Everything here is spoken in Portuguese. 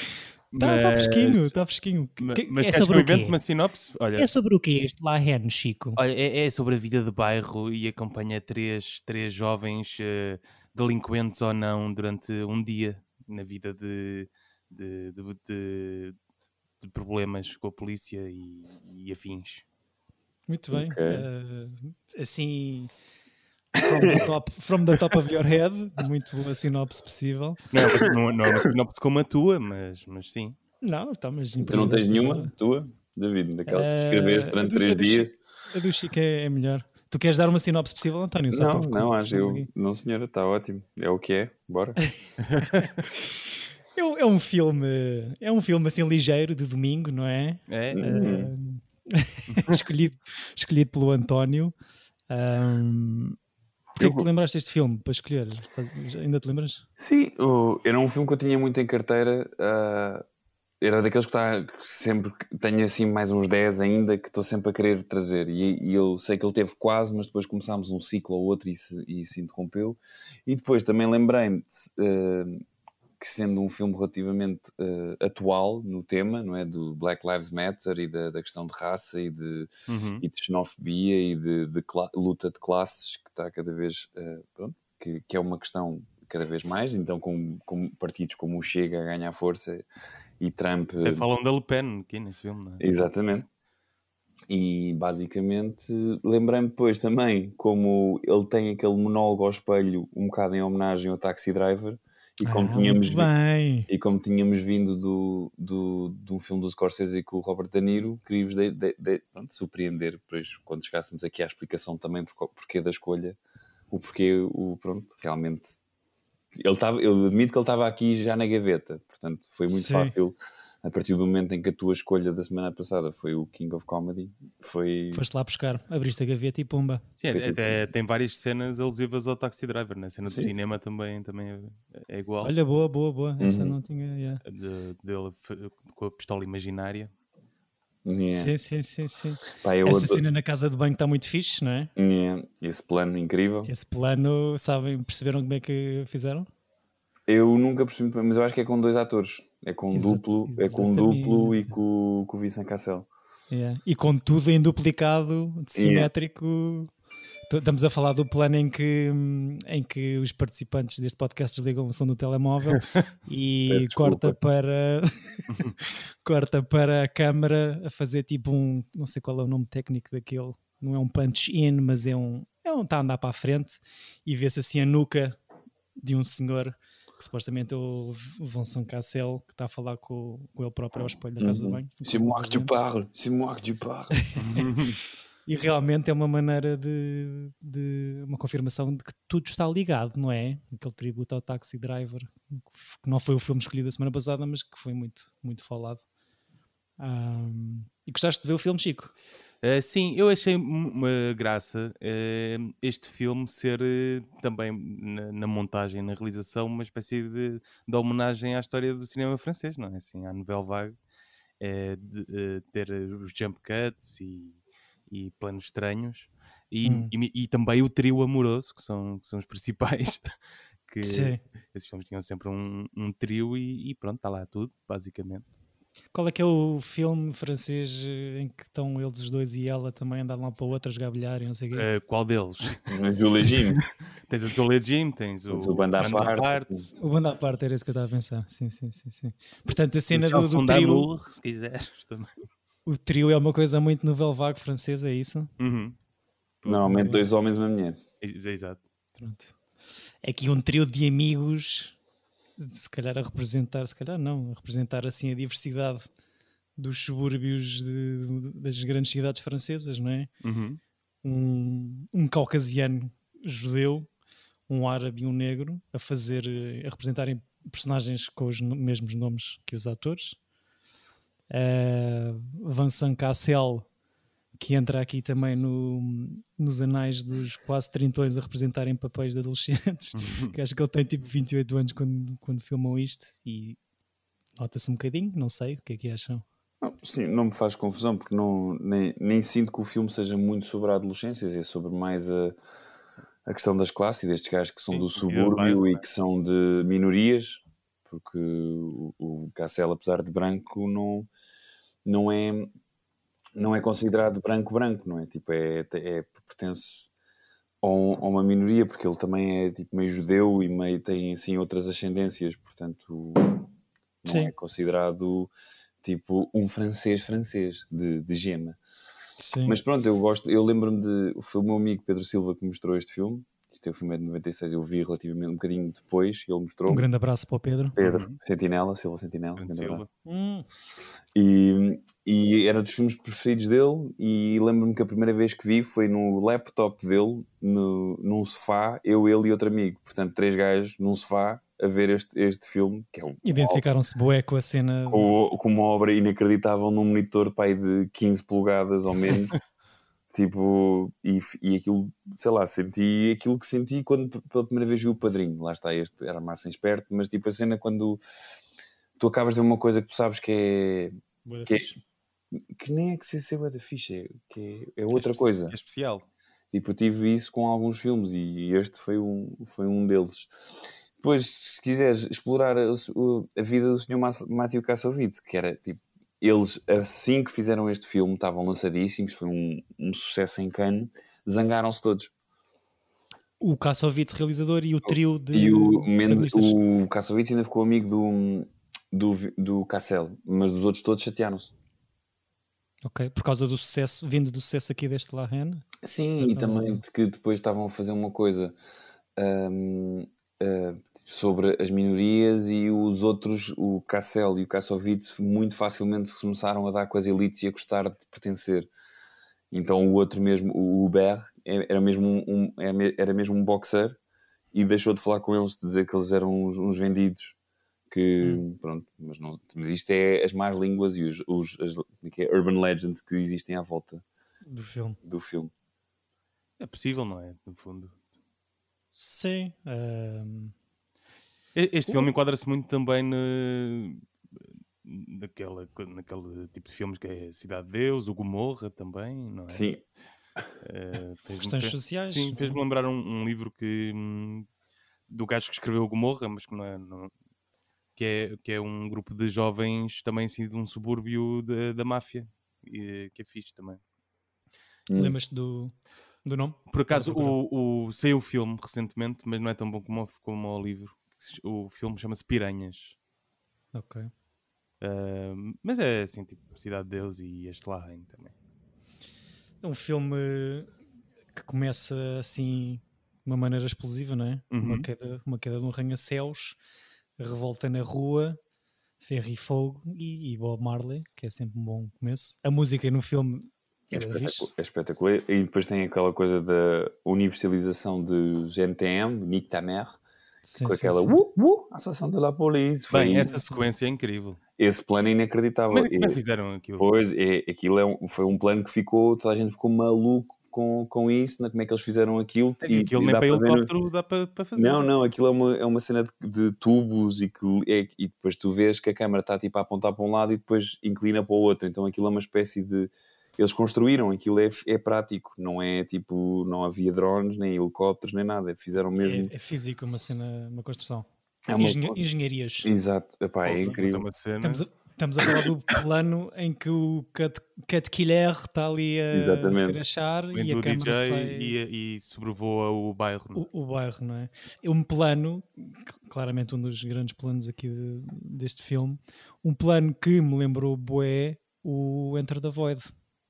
Está Tá, fresquinho, está fresquinho. ma- Que- mas é queres Tá, que sobre eu o quê? invente uma sinopse? Olha, É sobre o que este La Haine, Chico? Olha, é, é sobre a vida de bairro e acompanha três, três jovens eh, delinquentes ou não durante um dia na vida de, de, de- de- de problemas com a polícia e, e afins. Muito bem. Ok. Eh, assim, from the, top, from the top of your head, muito boa sinopse possível. Não, não, não é uma sinopse como a tua, mas, mas sim. Não, está, mas Tu não tens improvisaste nenhuma? agora. Tua? David, daquelas Eh, que escreveste durante eu- eu três deixei- dias? A do Chico é, é melhor. Tu queres dar uma sinopse possível, António? Só Não, para- não, acho estamos eu. aqui. Não, senhora, está ótimo. É o que é. Bora. É, um- é um filme, é um filme assim ligeiro de domingo, não é? É, Uhum. Eh, escolhido, escolhido pelo António. Ahm, Porquê é que Eu- te lembraste deste filme para escolher? Faz- Ainda te lembras? Sim, o- era um filme que eu tinha muito em carteira. ah, era daqueles que, tá, que sempre que tenho assim mais uns 10 ainda que estou sempre a querer trazer. E, e eu sei que ele teve quase, mas depois começámos um ciclo ou outro e se, e se interrompeu. E depois também lembrei-me ah, que, sendo um filme relativamente ah, atual no tema, não é? Do Black Lives Matter e da, da questão de raça e de, uhum. e de xenofobia e de, de cla- luta de classes que está cada vez eh, pronto, que, que é uma questão cada vez mais, então com, com partidos como o Chega a ganhar força e Trump É eh, Até falam da Le Pen aqui nesse filme, não é? Exatamente. E basicamente lembrei-me depois também como ele tem aquele monólogo ao espelho um bocado em homenagem ao Taxi Driver e como Ah, tínhamos muito vi- bem. e como tínhamos vindo do, do, de um filme do Scorsese com o Robert De Niro, queríamos de, de- de- pronto, surpreender depois, quando chegássemos aqui à explicação também porque, porquê da escolha, o porquê, o, pronto, realmente. Ele tava, eu admito que ele estava aqui já na gaveta, portanto foi muito Sim. fácil. A partir do momento em que a tua escolha da semana passada foi o King of Comedy, foi. Foste lá buscar, abriste a gaveta e pumba. Sim, Foi até tem várias cenas alusivas ao Taxi Driver, na cena do Sim, sim. cinema também, também é- é igual. Olha, boa, boa, boa. Essa Oh. Uhum. não tinha. yeah. de- dele f- com a pistola imaginária. Yeah. Sim, sim, sim, sim. Pá, eu Essa adoro- cena na casa de banho está muito fixe, não é? Yeah. Esse plano incrível. Esse plano, sabem, perceberam como é que fizeram? Eu nunca percebi, muito bem, mas eu acho que é com dois atores. É com um Exa- duplo, é com um exatamente. duplo e com, com o Vincent Cassel. Yeah. E com tudo em duplicado, de Yeah. simétrico. T- Estamos a falar do plano em que, hum, em que os participantes deste podcast desligam o som do telemóvel e Peço corta desculpa. para corta para a câmara a fazer tipo um, não sei qual é o nome técnico daquele, não é um punch-in, mas é um. É um tá a andar para a frente e vê-se assim a nuca de um senhor que supostamente é o Vincent Cassel que está a falar com, com ele próprio ao espelho da casa Uhum. do banho. C'est moi que tu parles, c'est moi que tu parles. E realmente é uma maneira de, de- uma confirmação de que tudo está ligado, não é? Aquele tributo ao Taxi Driver, que não foi o filme escolhido a semana passada, mas que foi muito, muito falado. Ahm, e gostaste de ver o filme, Chico? Uh, sim, eu achei m- uma graça uh, este filme ser uh, também na, na montagem, na realização, uma espécie de, de homenagem à história do cinema francês, não é? Assim, à Nouvelle Vague, uh, de, uh, ter os jump cuts e, e planos estranhos e, Hum. e- e também o trio amoroso, que são, que são os principais. que esses filmes tinham sempre um, um trio e, e pronto, está lá tudo, basicamente. Qual é que é o filme francês eh, em que estão eles os dois e ela também andando lá para outra a esgabilhar e não sei o quê? Uh, qual deles? Julie Jean. Tens o Jolie Jim, tens o, Tens o Banda à Banda à parte. parte, O bando à parte era isso que eu estava a pensar. Sim, sim, sim. sim. Portanto, a o cena do, Chanson do trio, d'amour, se quiseres também. o trio é uma coisa muito novel vague francesa, é isso? Uhum. Normalmente dois homens e uma mulher. Ex- Exato. Pronto. É que um trio de amigos, se calhar a representar, se calhar não, a representar assim a diversidade dos subúrbios de- das grandes cidades francesas, não é? Uhum. um, um caucasiano judeu, um árabe e um negro a fazer, eh, a representarem personagens com os no- mesmos nomes que os atores. Eh, Vincent Cassel, que entra aqui também no- nos anais dos quase trintões a representarem papéis de adolescentes, Uhum. que acho que ele tem tipo 28 anos quando, quando filmam isto e nota-se um bocadinho, não sei, o que é que acham? Não, sim, não me faz confusão, porque não, nem, nem sinto que o filme seja muito sobre a adolescência, é sobre mais a, a questão das classes e destes gajos que são Sim, do e do bairro, subúrbio e né? que são de minorias, porque o, o Cassel, apesar de branco, não, não, é, não é considerado branco-branco, não é? Tipo, é, é, pertence a, um- a uma minoria, porque ele também é tipo, meio judeu e meio tem assim outras ascendências, portanto não Sim. é considerado tipo um francês francês de, de gema. Sim. Mas pronto, eu gosto, eu lembro-me de foi o meu amigo Pedro Silva que me mostrou este filme. Este é o filme é de 96, eu vi relativamente um bocadinho depois, ele mostrou. um grande Uhum. abraço para o Pedro. Pedro, Sentinela, Silva Sentinela, Grande grande abraço. Silva. Hum, E, e era dos filmes preferidos dele. E lembro-me que a primeira vez que vi foi no laptop dele, no, num sofá, eu, ele e outro amigo. Portanto, três gajos num sofá a ver este, este filme, que é um Identificaram-se bué com a cena. com, com uma obra inacreditável num monitor pai de 15 polegadas ou menos. tipo, e, f- e aquilo, sei lá, senti aquilo que senti quando p- pela primeira vez vi o padrinho. Lá está, este era mais esperto, mas tipo a cena quando tu acabas de ver uma coisa que tu sabes que é. bué da que- fixe. que nem é que se é bué da ficha, é, que é, é É outra espe- coisa. É especial. Tipo, eu tive isso com alguns filmes e este foi um, foi um deles. Depois, se quiseres explorar a, o- a vida do Sr. Mas- Matthew Kassovitz, que era tipo, eles assim que fizeram este filme estavam lançadíssimos, foi um, um sucesso em Cannes, zangaram-se todos. o Kassovitz realizador e o trio de E o, Men- protagonistas. o Kassovitz ainda ficou amigo do, do, Vi- do Cassel, mas dos outros todos chatearam-se. Ok, por causa do sucesso, vindo do sucesso aqui deste La Haine. Sim, e Certamente. também de que depois estavam a fazer uma coisa hum, ah, sobre as minorias e os outros, o Cassel e o Kassovitz, muito facilmente se começaram a dar com as elites e a gostar de pertencer. Então o outro mesmo, o Hubert, é- era mesmo um, um- é me- era mesmo um boxer e deixou de falar com eles, de dizer que eles eram uns, uns vendidos. Que, pronto, mas, não, mas isto é as más línguas e os, os as, como é que é? urban legends que existem à volta do filme. do filme. É possível, não é? No fundo. Sim. eh, ahm, E- Este filme enquadra-se muito também na... Naquela, naquele tipo de filmes que é Cidade de Deus, o Gomorra também, não é? Sim, Eh, fez-me questões pe- sociais. é? Sim, fez-me lembrar um, um livro que hum, do gajo que escreveu o Gomorra, mas que não é. não- que, é que é um grupo de jovens também assim de um subúrbio da- da máfia, e, que é fixe também. Lembras-te do, do nome? Por acaso, procurar. o, o, saiu o filme recentemente, mas não é tão bom como, o- como o livro. O filme chama-se Piranhas. Ok. Ah, mas é assim, tipo, Cidade de Deus e este lá também. É um filme que começa assim de uma maneira explosiva, não é? Uma, Uhum. queda, uma queda de um arranha-céus, revolta na rua, ferro e fogo e, e Bob Marley, que é sempre um bom começo. A música no filme É, é fixe. espetacu- é espetacular. E depois tem aquela coisa da universalização dos NTM, Nick Tamer, Sim, com sim, aquela sim. uh, uh, assassão de la police. Foi É, Bem, isso. essa sequência é incrível. Esse plano é inacreditável. Como é, como é E que fizeram aquilo? depois, é, aquilo é um- foi um plano que ficou, toda a gente ficou maluco com, com isso, né? como é que eles fizeram aquilo. É que aquilo nem dá para ver no- helicóptero dá para, para fazer. Não, não, aquilo é uma, é uma cena de, de tubos e, que, é- e depois tu vês que a câmera está tipo a apontar para um lado e depois inclina para o outro. Então aquilo é uma espécie de. Eles construíram, aquilo é, é prático, não é tipo. Não havia drones, nem helicópteros, nem nada. Fizeram mesmo. É, é físico, uma cena, uma construção. É uma- Engenha- engenharias. Exato, Epá, é Mas incrível. uma cena- Estamos a, estamos a falar do plano em que o Cat, Cat Killer está ali a, a se Exatamente. crachar Vem e a do câmera DJ sai e, e sobrevoa o bairro. não é? o, o bairro, não é? É um plano, cl- claramente um dos grandes planos aqui de- deste filme, um plano que me lembrou bué o Enter the Void.